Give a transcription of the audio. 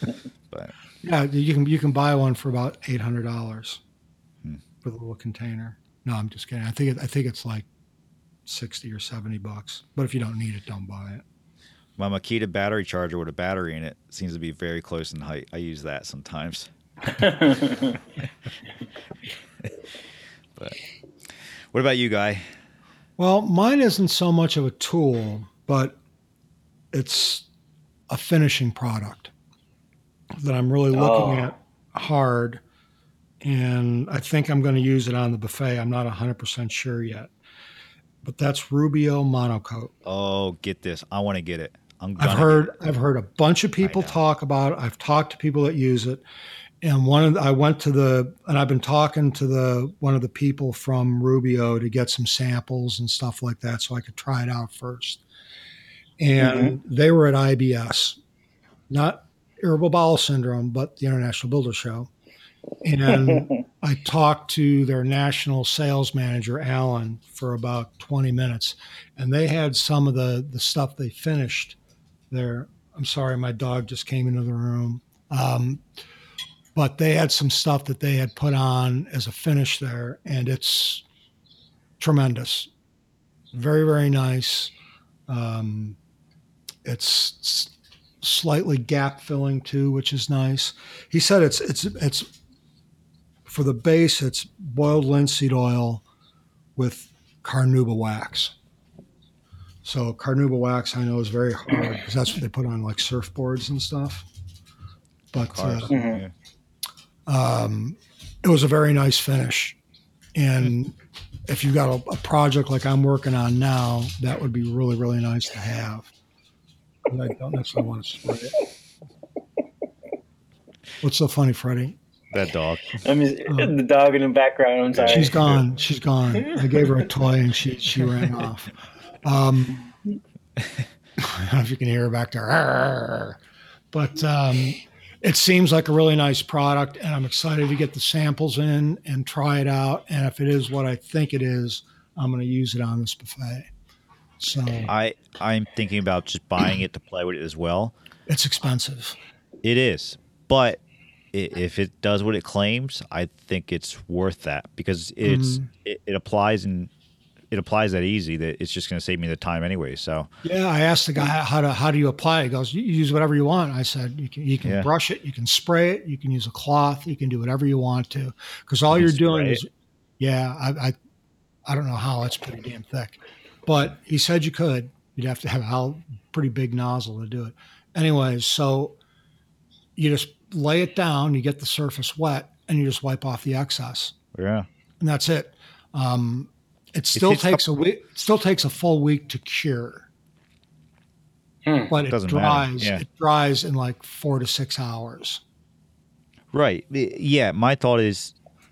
but Yeah, you can you can buy one for about eight hundred dollars Hmm. with a little container. No, I'm just kidding. I think it, I think it's like sixty or seventy bucks. But if you don't need it, don't buy it. my Makita battery charger with a battery in it seems to be very close in height. I use that sometimes. But what about you, Guy? Well, mine isn't so much of a tool, but it's a finishing product that I'm really looking Oh. at hard. And I think I'm going to use it on the buffet. I'm not 100% sure yet. But that's Rubio Monocoat. Oh, get this! I want to get it. I'm. I've heard it. I've heard a bunch of people talk about it. I've talked to people that use it. And one of the, I went to the and I've been talking to the one of the people from Rubio to get some samples and stuff like that so I could try it out first. And mm-hmm. they were at IBS, not irritable bowel syndrome, but the International Builder Show. And I talked to their national sales manager, Alan, for about 20 minutes. And they had some of the, the stuff they finished there. I'm sorry, my dog just came into the room. Um, but they had some stuff that they had put on as a finish there, and it's tremendous. Very, very nice. Um, it's slightly gap filling too, which is nice. He said it's it's it's for the base. It's boiled linseed oil with carnauba wax. So carnauba wax, I know, is very hard because that's what they put on like surfboards and stuff. But uh. Mhm. Um, it was a very nice finish. And if you've got a, a project like I'm working on now, that would be really, really nice to have. But I don't necessarily want to spray it. What's so funny, Freddy? That dog. I mean, the dog in the background. I'm sorry. She's gone. She's gone. I gave her a toy and she she ran off. Um, I don't know if you can hear her back there. "Arr." But um, it seems like a really nice product, and I'm excited to get the samples in and try it out. And if it is what I think it is, I'm going to use it on this buffet. So I I'm thinking about just buying it to play with it as well. it's expensive. It is, but i- if it does what it claims, I think it's worth that because it's Mhm. it, it applies and it applies that easy that it's just going to save me the time anyway. So Yeah, I asked the guy how to how do you apply it. He goes, you use whatever you want. I said you can you can Yeah. brush it, you can spray it, you can use a cloth, you can do whatever you want to, because all You you're doing is, yeah, I, I I don't know how it's pretty damn thick, but he said you could. You'd have to have a pretty big nozzle to do it. Anyways, so you just lay it down, you get the surface wet, and you just wipe off the excess yeah, and that's it. Um, it still takes a takes a week. Still takes a full week to cure, Hmm. but it Doesn't matter, dries. yeah. It dries in like four to six hours. right. Yeah, my thought is